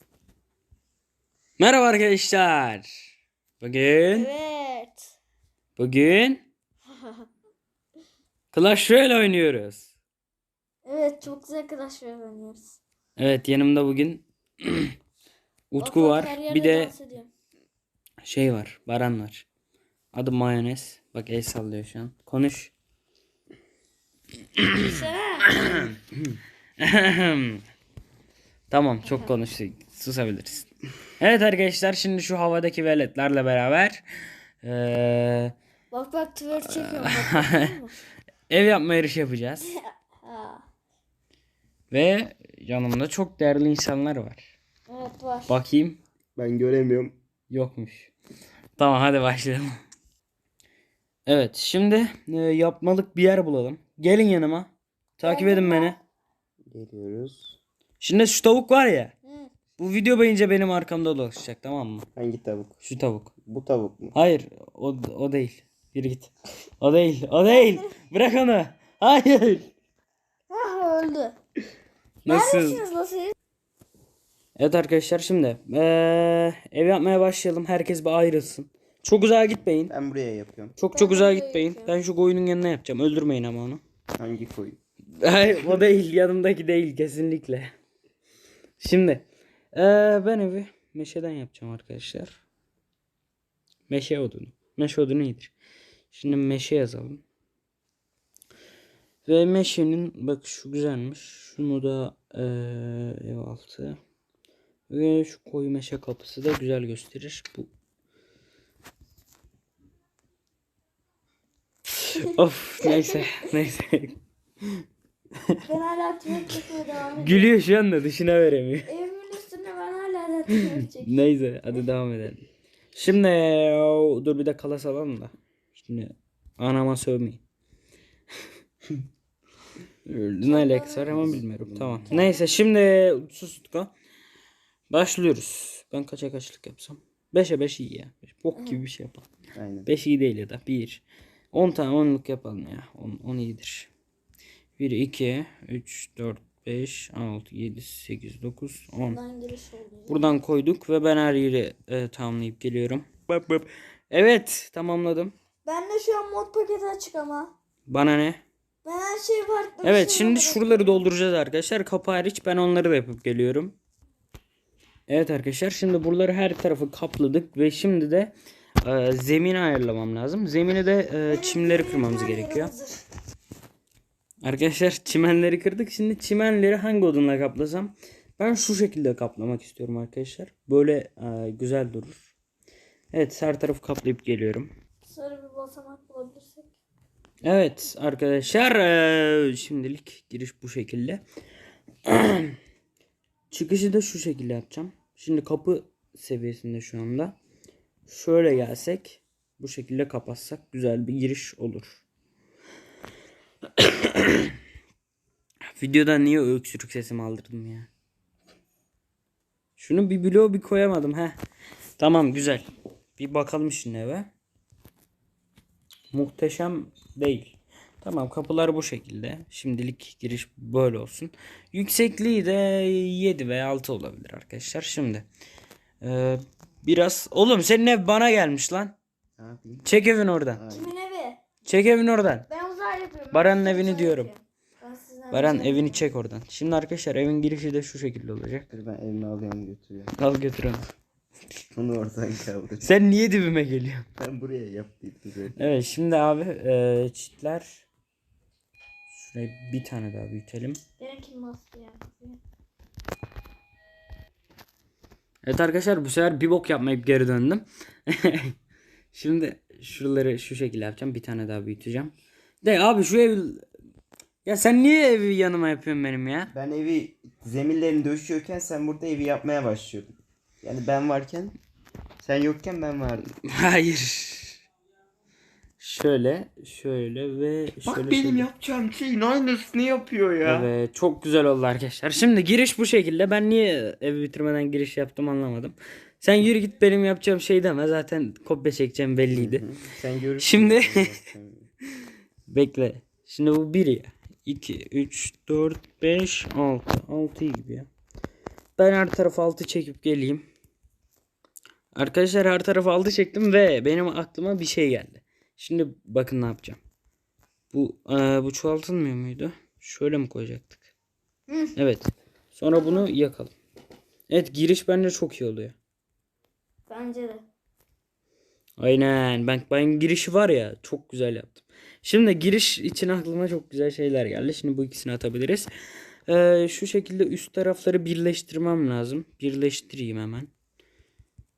Merhaba arkadaşlar. Bugün Evet. bugün Clash Royale oynuyoruz. Evet çok güzel Clash Royale oynuyoruz. Evet yanımda bugün Utku Bak, var. bak, her yerde Bir de dans şey var. Baran var. Adı Mayonez. Bak el sallıyor şu an. Konuş. Sen tamam çok konuştuk. Susabiliriz. Evet arkadaşlar şimdi şu havadaki veletlerle beraber eee, Bak bak çekiyorum. Musun? ev yapma yarışı yapacağız. ha. Ve yanımda çok değerli insanlar var. Evet var. Bakayım. Ben göremiyorum. Yokmuş. Tamam hadi başlayalım. Evet şimdi e, yapmalık bir yer bulalım. Gelin yanıma. Takip edin beni. Geliyoruz. Şimdi şu tavuk var ya. Hı. Bu video boyunca benim arkamda dolaşacak tamam mı? Hangi tavuk? Şu tavuk. Bu tavuk mu? Hayır o, o değil. Yürü git. O değil. O değil. Bırak onu. Hayır. Ah öldü. Nasıl? Neredesiniz nasıl? Evet arkadaşlar şimdi eee, ev yapmaya başlayalım. Herkes bir ayrılsın. Çok uzağa gitmeyin. Ben buraya yapıyorum. Çok çok Ben uzağa buraya gitmeyin. yapıyorum. Ben şu koyunun yanına yapacağım. Öldürmeyin ama onu. Hangi koyu? Hayır o değil yanımdaki değil kesinlikle. Şimdi eee, ben evi meşeden yapacağım arkadaşlar. Meşe odunu. Meşe odunu iyidir. Şimdi meşe yazalım. Ve meşenin bak şu güzelmiş. Şunu da eee ev altı. Ve şu koyu meşe kapısı da güzel gösterir. Bu of neyse neyse. Ben hala çekmeye devam ediyorum. Gülüyor şu anda dışına veremiyor. Evimin üstünde ben hala da çekiyorum. Neyse hadi devam edelim. Şimdi dur bir de kalas alalım da. Şimdi anama sövmeyin. ne alakası var ama bilmiyorum. Tamam. Neyse şimdi sus Utku. Başlıyoruz. Ben kaça kaçlık yapsam? 5'e 5 iyi ya. Bok gibi bir şey yapalım. Aynen. 5 iyi değil ya da 1. 10 tane 10'luk yapalım ya. 10, 10 iyidir. 1, 2, 3, 4, 5, 6, 7, 8, 9, 10. Buradan giriş oluyor. Buradan koyduk ve ben her yeri e, tamamlayıp geliyorum. Bıp bıp. Evet tamamladım. Ben de şu an mod paketi açık ama. Bana ne? Ben her şeyi farklı. bir Evet şey şimdi şuraları dolduracağız arkadaşlar. Kapı hariç ben onları da yapıp geliyorum. Evet arkadaşlar şimdi buraları her tarafı kapladık ve şimdi de e, zemini ayarlamam lazım. Zemini de e, çimleri kırmamız gerekiyor. hazır. Arkadaşlar çimenleri kırdık. Şimdi çimenleri hangi odunla kaplasam? Ben şu şekilde kaplamak istiyorum arkadaşlar. Böyle e, güzel durur. Evet her tarafı kaplayıp geliyorum. Sarı bir basamak bulabilirsek. Evet arkadaşlar eee, şimdilik giriş bu şekilde. Çıkışı da şu şekilde yapacağım. Şimdi kapı seviyesinde şu anda. Şöyle gelsek bu şekilde kapatsak güzel bir giriş olur. Videoda niye öksürük sesimi aldırdım ya? Şunu bir bloğu bir koyamadım he. Tamam güzel. Bir bakalım şimdi eve. Muhteşem değil. Tamam kapılar bu şekilde. Şimdilik giriş böyle olsun. Yüksekliği de 7 veya 6 olabilir arkadaşlar. Şimdi ee, biraz oğlum senin ev bana gelmiş lan. Ne yapayım? Çek evin oradan. Kimin evi? Çek evin oradan. Ben Baran'ın evini diyorum. yapıyorum. Ben sizden Baran evini çek oradan. Şimdi arkadaşlar evin girişi de şu şekilde olacak. Dur ben elimi alıyorum götürüyorum. Al götür onu. Onu oradan kaldır. Sen niye dibime geliyorsun? Ben buraya yaptıydım. Evet şimdi abi ee, çitler Şurayı bir tane daha büyütelim. Benimki maske yani. Evet arkadaşlar bu sefer bir bok yapmayıp geri döndüm. Şimdi şuraları şu şekilde yapacağım. Bir tane daha büyüteceğim. De abi şu ev... Ya sen niye evi yanıma yapıyorsun benim ya? Ben evi zeminlerini döşüyorken sen burada evi yapmaya başlıyordun. Yani ben varken sen yokken ben vardım. Hayır. Şöyle, şöyle ve şöyle. şöyle. yapacağım şeyin aynısını yapıyor ya. Evet çok güzel oldu arkadaşlar. Şimdi giriş bu şekilde. Ben niye evi bitirmeden giriş yaptım anlamadım. Sen yürü git benim yapacağım şey deme. Zaten kopya çekeceğim belliydi. Sen görürsün. Şimdi- Bekle. Şimdi bu bir ya. 2, 3, 4, 5, 6. 6 gibi ya. Ben her tarafa 6 çekip geleyim. Arkadaşlar her tarafa 6 çektim ve benim aklıma bir şey geldi. Şimdi bakın ne yapacağım. Bu eee, bu çoğaltılmıyor muydu? Şöyle mi koyacaktık? Hı. Evet. Sonra bunu yakalım. Evet giriş bence çok iyi oluyor. Bence de. Aynen. Ben, ben girişi var ya çok güzel yaptım. Şimdi giriş için aklıma çok güzel şeyler geldi. Şimdi bu ikisini atabiliriz. Ee, şu şekilde üst tarafları birleştirmem lazım. Birleştireyim hemen.